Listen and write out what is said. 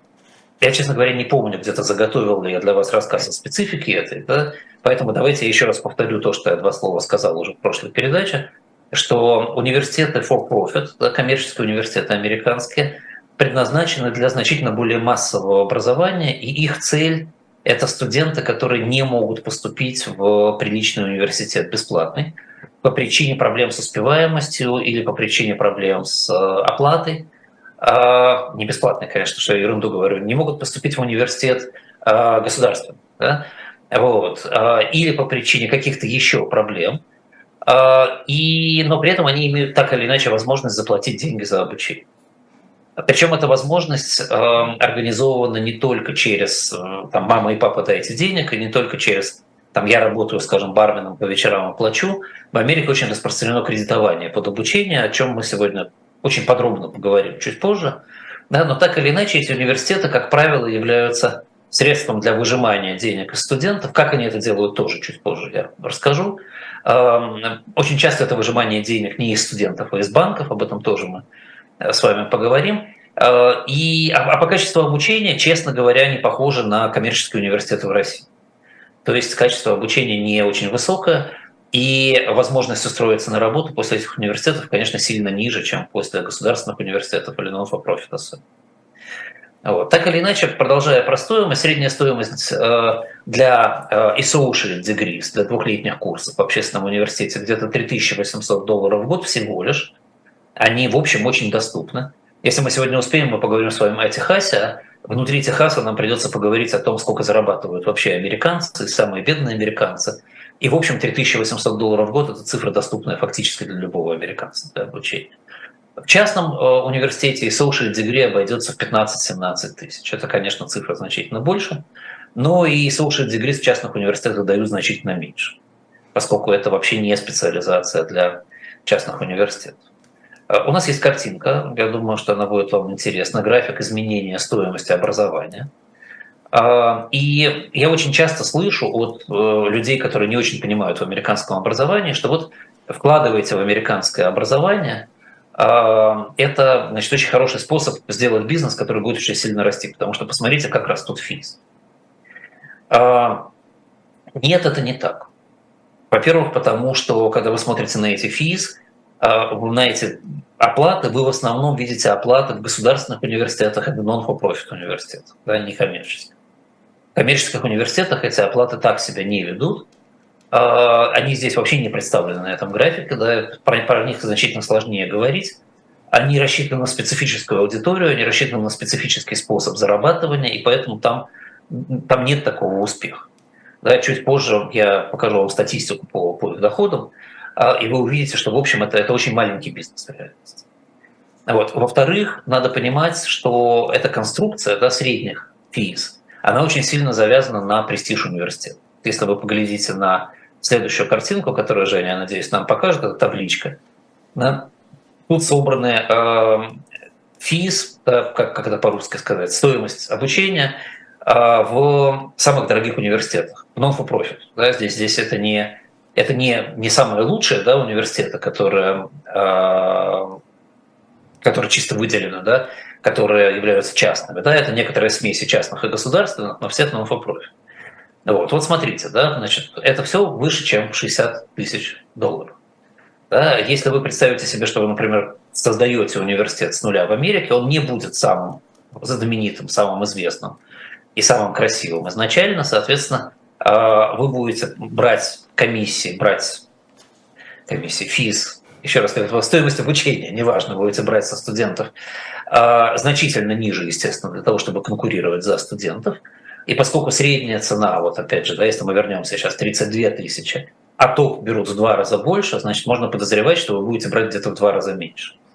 Я, честно говоря, не помню, где-то заготовил ли я для вас рассказ о специфике этой, да? поэтому давайте я еще раз повторю то, что я два слова сказал уже в прошлой передаче, что университеты for profit, да, коммерческие университеты американские, предназначены для значительно более массового образования, и их цель – это студенты, которые не могут поступить в приличный университет бесплатный по причине проблем с успеваемостью или по причине проблем с э, оплатой, не бесплатные, конечно, что я ерунду говорю, не могут поступить в университет а, государственный. Да? Вот. А, или по причине каких-то еще проблем. и, но при этом они имеют так или иначе возможность заплатить деньги за обучение. Причем эта возможность э, организована не только через э, там, мама и папа дайте денег, и не только через там я работаю, скажем, барменом по вечерам и. В Америке очень распространено кредитование под обучение, о чем мы сегодня очень подробно поговорим чуть позже. Да, но так или иначе эти университеты, как правило, являются средством для выжимания денег из студентов. Как они это делают, тоже чуть позже я расскажу. Эм, очень часто это выжимание денег не из студентов, а из банков, об этом тоже мы Э, с вами поговорим. Э, и, а, а по качеству обучения, честно говоря, не похоже на коммерческие университеты в России. То есть качество обучения не очень высокое, и возможность устроиться на работу после этих университетов, конечно, сильно ниже, чем после государственных университетов или особенно. Вот. Так или иначе, продолжая про стоимость, средняя стоимость э, для associate degrees, для двухлетних курсов в общественном университете где-то 3800 долларов в год всего лишь они, в общем, очень доступны. Если мы сегодня успеем, мы поговорим с вами о Техасе. Внутри Техаса нам придется поговорить о том, сколько зарабатывают вообще американцы, самые бедные американцы. И, в общем, 3800 долларов в год – это цифра, доступная фактически для любого американца для обучения. В частном э, университете social degree обойдется в 15-17 тысяч. Это, конечно, цифра значительно больше, но и social degree в частных университетах дают значительно меньше, поскольку это вообще не специализация для частных университетов. Э, у нас есть картинка, я думаю, что она будет вам интересна, график изменения стоимости образования. А, и я очень часто слышу от э, людей, которые не очень понимают в американском образовании, что вот вкладываете в американское образование, а, это значит, очень хороший способ сделать бизнес, который будет очень сильно расти, потому что посмотрите, как растут физ. А, нет, это не так. Во-первых, потому что, когда вы смотрите на эти физ, на эти оплаты вы в основном видите оплаты в государственных университетах и non-for-profit университетах, да, не коммерческих. Коммерческих университетах эти оплаты так себя не ведут. А, они здесь вообще не представлены на этом графике, да, про, про них значительно сложнее говорить. Они рассчитаны на специфическую аудиторию, они рассчитаны на специфический способ зарабатывания, и поэтому там, там нет такого успеха. Да, чуть позже я покажу вам статистику по, по их доходам. А, и вы увидите, что, в общем, это, это очень маленький бизнес в реальности. Вот. Во-вторых, надо понимать, что эта конструкция да, средних физ, она очень сильно завязана на престиж университета. Если вы поглядите на следующую картинку, которую Женя, я надеюсь, нам покажет, это табличка. Да? Тут собраны э, физ, как, как это по-русски сказать, стоимость обучения э, в самых дорогих университетах, в non-for-profit. Да? Здесь, здесь это не это не, не самое лучшее да, университеты, которые, э, которые чисто выделены, да, которые являются частными. Да, это некоторые смеси частных и государственных, но все это non-for-profit. Вот, вот смотрите, да, значит, это все выше, чем 60 тысяч долларов. Да, если вы представите себе, что вы, например, создаете университет с нуля в Америке, он не будет самым знаменитым, самым известным и самым красивым изначально, соответственно, а, вы будете брать комиссии, брать комиссии, физ, еще раз говорю, стоимость обучения, неважно, будете брать со студентов, а, значительно ниже, естественно, для того, чтобы конкурировать за студентов. И поскольку средняя цена, вот опять же, да, если мы вернемся сейчас, 32 тысячи, а топ берут в два раза больше, значит, можно подозревать, что вы будете брать где-то в два раза меньше.